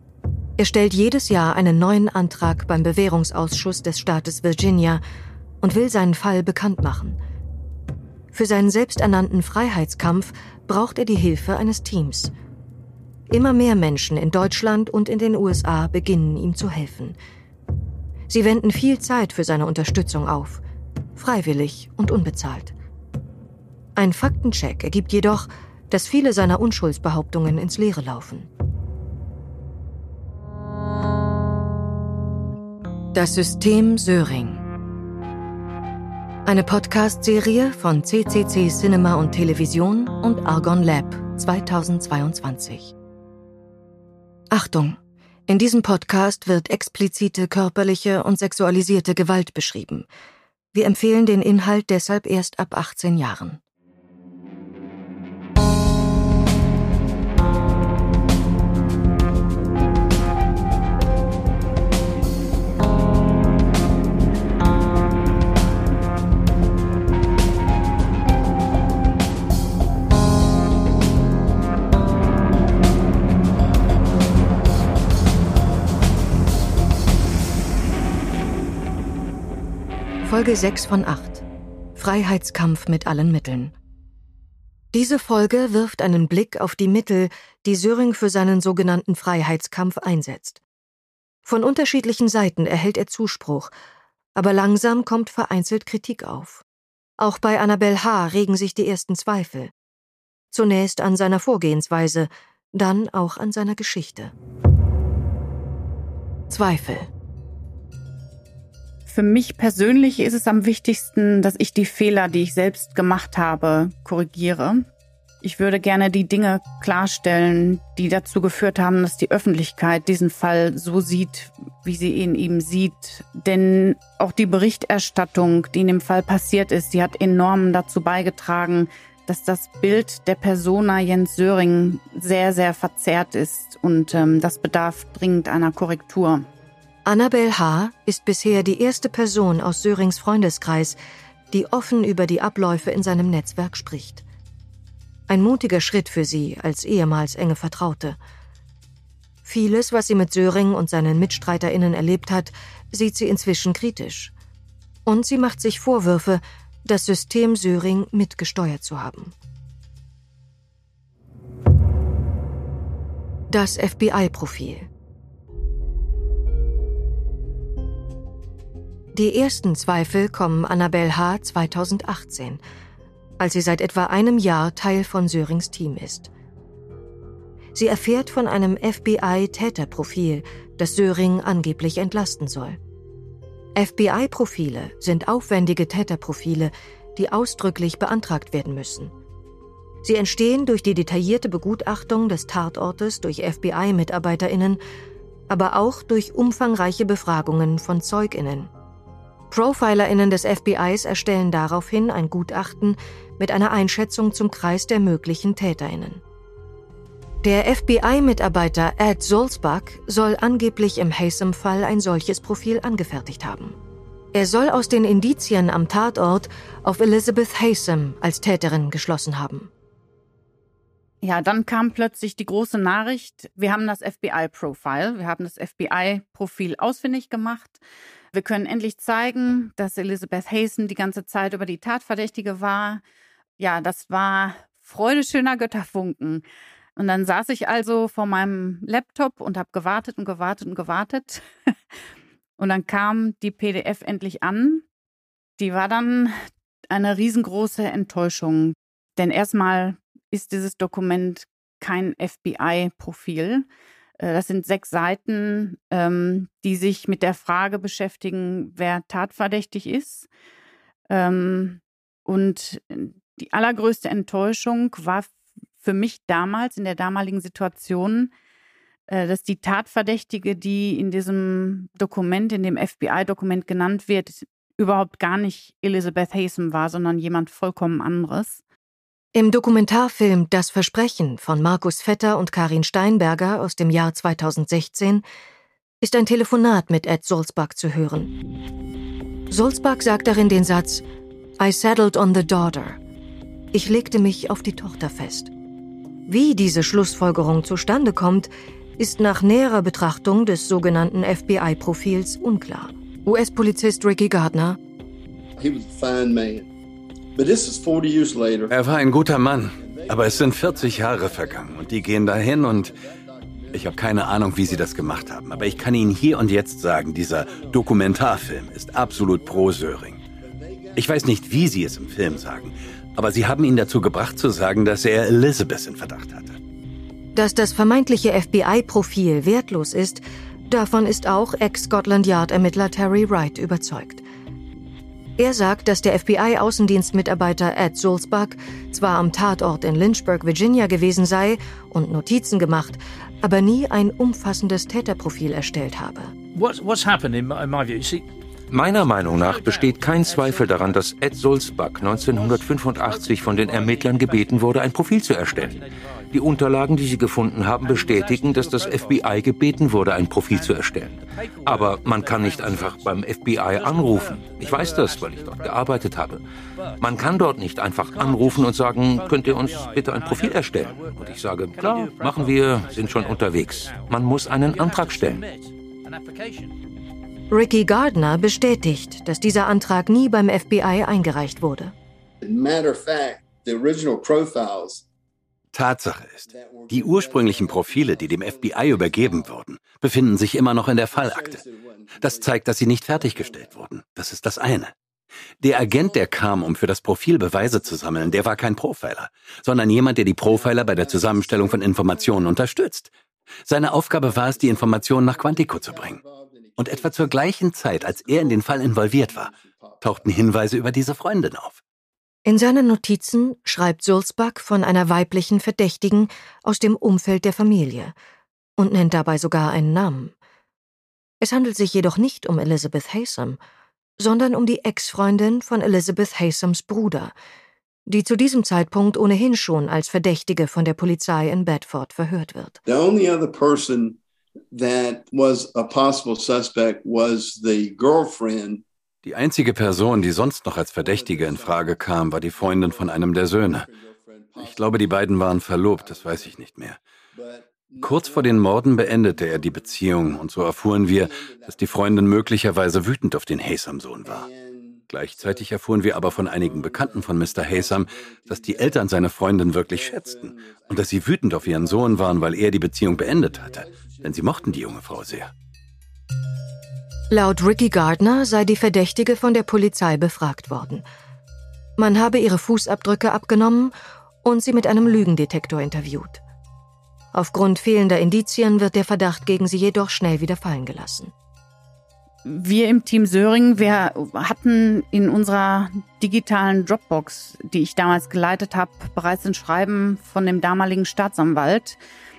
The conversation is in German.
Er stellt jedes Jahr einen neuen Antrag beim Bewährungsausschuss des Staates Virginia und will seinen Fall bekannt machen. Für seinen selbsternannten Freiheitskampf braucht er die Hilfe eines Teams. Immer mehr Menschen in Deutschland und in den USA beginnen ihm zu helfen. Sie wenden viel Zeit für seine Unterstützung auf, freiwillig und unbezahlt. Ein Faktencheck ergibt jedoch, dass viele seiner Unschuldsbehauptungen ins Leere laufen. Das System Söring. Eine Podcast-Serie von CCC Cinema und Television und Argon Lab 2022. Achtung! In diesem Podcast wird explizite körperliche und sexualisierte Gewalt beschrieben. Wir empfehlen den Inhalt deshalb erst ab 18 Jahren. Folge 6 von 8. Freiheitskampf mit allen Mitteln. Diese Folge wirft einen Blick auf die Mittel, die Söring für seinen sogenannten Freiheitskampf einsetzt. Von unterschiedlichen Seiten erhält er Zuspruch, aber langsam kommt vereinzelt Kritik auf. Auch bei Annabel H. regen sich die ersten Zweifel. Zunächst an seiner Vorgehensweise, dann auch an seiner Geschichte. Zweifel. Für mich persönlich ist es am wichtigsten, dass ich die Fehler, die ich selbst gemacht habe, korrigiere. Ich würde gerne die Dinge klarstellen, die dazu geführt haben, dass die Öffentlichkeit diesen Fall so sieht, wie sie ihn eben sieht. Denn auch die Berichterstattung, die in dem Fall passiert ist, die hat enorm dazu beigetragen, dass das Bild der Persona Jens Söring sehr, sehr verzerrt ist. Und ähm, das bedarf dringend einer Korrektur. Annabel H. ist bisher die erste Person aus Sörings Freundeskreis, die offen über die Abläufe in seinem Netzwerk spricht. Ein mutiger Schritt für sie als ehemals enge Vertraute. Vieles, was sie mit Söring und seinen MitstreiterInnen erlebt hat, sieht sie inzwischen kritisch. Und sie macht sich Vorwürfe, das System Söring mitgesteuert zu haben. Das FBI-Profil Die ersten Zweifel kommen Annabel H. 2018, als sie seit etwa einem Jahr Teil von Sörings Team ist. Sie erfährt von einem FBI-Täterprofil, das Söring angeblich entlasten soll. FBI-Profile sind aufwendige Täterprofile, die ausdrücklich beantragt werden müssen. Sie entstehen durch die detaillierte Begutachtung des Tatortes durch FBI-Mitarbeiterinnen, aber auch durch umfangreiche Befragungen von Zeuginnen. ProfilerInnen des FBIs erstellen daraufhin ein Gutachten mit einer Einschätzung zum Kreis der möglichen TäterInnen. Der FBI-Mitarbeiter Ed Sulzbach soll angeblich im Haysom-Fall ein solches Profil angefertigt haben. Er soll aus den Indizien am Tatort auf Elizabeth Haysom als Täterin geschlossen haben. Ja, dann kam plötzlich die große Nachricht, wir haben das FBI-Profile, wir haben das FBI-Profil ausfindig gemacht. Wir können endlich zeigen, dass Elizabeth Hasten die ganze Zeit über die Tatverdächtige war. Ja, das war Freude schöner Götterfunken. Und dann saß ich also vor meinem Laptop und habe gewartet und gewartet und gewartet. Und dann kam die PDF endlich an. Die war dann eine riesengroße Enttäuschung. Denn erstmal ist dieses Dokument kein FBI-Profil, das sind sechs Seiten, ähm, die sich mit der Frage beschäftigen, wer tatverdächtig ist. Ähm, und die allergrößte Enttäuschung war für mich damals, in der damaligen Situation, äh, dass die Tatverdächtige, die in diesem Dokument, in dem FBI-Dokument genannt wird, überhaupt gar nicht Elizabeth Haysom war, sondern jemand vollkommen anderes. Im Dokumentarfilm Das Versprechen von Markus Vetter und Karin Steinberger aus dem Jahr 2016 ist ein Telefonat mit Ed Sulzbach zu hören. Sulzbach sagt darin den Satz: I settled on the daughter. Ich legte mich auf die Tochter fest. Wie diese Schlussfolgerung zustande kommt, ist nach näherer Betrachtung des sogenannten FBI-Profils unklar. US-Polizist Ricky Gardner. Er war ein guter Mann, aber es sind 40 Jahre vergangen und die gehen dahin und ich habe keine Ahnung, wie sie das gemacht haben. Aber ich kann Ihnen hier und jetzt sagen, dieser Dokumentarfilm ist absolut pro Söring. Ich weiß nicht, wie Sie es im Film sagen, aber Sie haben ihn dazu gebracht zu sagen, dass er Elizabeth in Verdacht hatte. Dass das vermeintliche FBI-Profil wertlos ist, davon ist auch Ex-Scotland Yard-Ermittler Terry Wright überzeugt. Er sagt, dass der FBI-Außendienstmitarbeiter Ed Sulzbach zwar am Tatort in Lynchburg, Virginia gewesen sei und Notizen gemacht, aber nie ein umfassendes Täterprofil erstellt habe. what's happened in my view? See, Meiner Meinung nach besteht kein Zweifel daran, dass Ed Sulzbach 1985 von den Ermittlern gebeten wurde, ein Profil zu erstellen. Die Unterlagen, die sie gefunden haben, bestätigen, dass das FBI gebeten wurde, ein Profil zu erstellen. Aber man kann nicht einfach beim FBI anrufen. Ich weiß das, weil ich dort gearbeitet habe. Man kann dort nicht einfach anrufen und sagen, könnt ihr uns bitte ein Profil erstellen? Und ich sage, klar, machen wir, sind schon unterwegs. Man muss einen Antrag stellen. Ricky Gardner bestätigt, dass dieser Antrag nie beim FBI eingereicht wurde. Tatsache ist, die ursprünglichen Profile, die dem FBI übergeben wurden, befinden sich immer noch in der Fallakte. Das zeigt, dass sie nicht fertiggestellt wurden. Das ist das eine. Der Agent, der kam, um für das Profil Beweise zu sammeln, der war kein Profiler, sondern jemand, der die Profiler bei der Zusammenstellung von Informationen unterstützt. Seine Aufgabe war es, die Informationen nach Quantico zu bringen. Und etwa zur gleichen Zeit, als er in den Fall involviert war, tauchten Hinweise über diese Freundin auf. In seinen Notizen schreibt Sulzbach von einer weiblichen Verdächtigen aus dem Umfeld der Familie und nennt dabei sogar einen Namen. Es handelt sich jedoch nicht um Elizabeth Haysom, sondern um die Ex-Freundin von Elizabeth Haysoms Bruder, die zu diesem Zeitpunkt ohnehin schon als Verdächtige von der Polizei in Bedford verhört wird. The only other person that was a possible suspect was the girlfriend Die einzige Person, die sonst noch als Verdächtige in Frage kam, war die Freundin von einem der Söhne. Ich glaube, die beiden waren verlobt, das weiß ich nicht mehr. Kurz vor den Morden beendete er die Beziehung und so erfuhren wir, dass die Freundin möglicherweise wütend auf den Haysam-Sohn war. Gleichzeitig erfuhren wir aber von einigen Bekannten von Mr. Haysam, dass die Eltern seine Freundin wirklich schätzten und dass sie wütend auf ihren Sohn waren, weil er die Beziehung beendet hatte, denn sie mochten die junge Frau sehr. Laut Ricky Gardner sei die Verdächtige von der Polizei befragt worden. Man habe ihre Fußabdrücke abgenommen und sie mit einem Lügendetektor interviewt. Aufgrund fehlender Indizien wird der Verdacht gegen sie jedoch schnell wieder fallen gelassen. Wir im Team Söring, wir hatten in unserer digitalen Dropbox, die ich damals geleitet habe, bereits ein Schreiben von dem damaligen Staatsanwalt,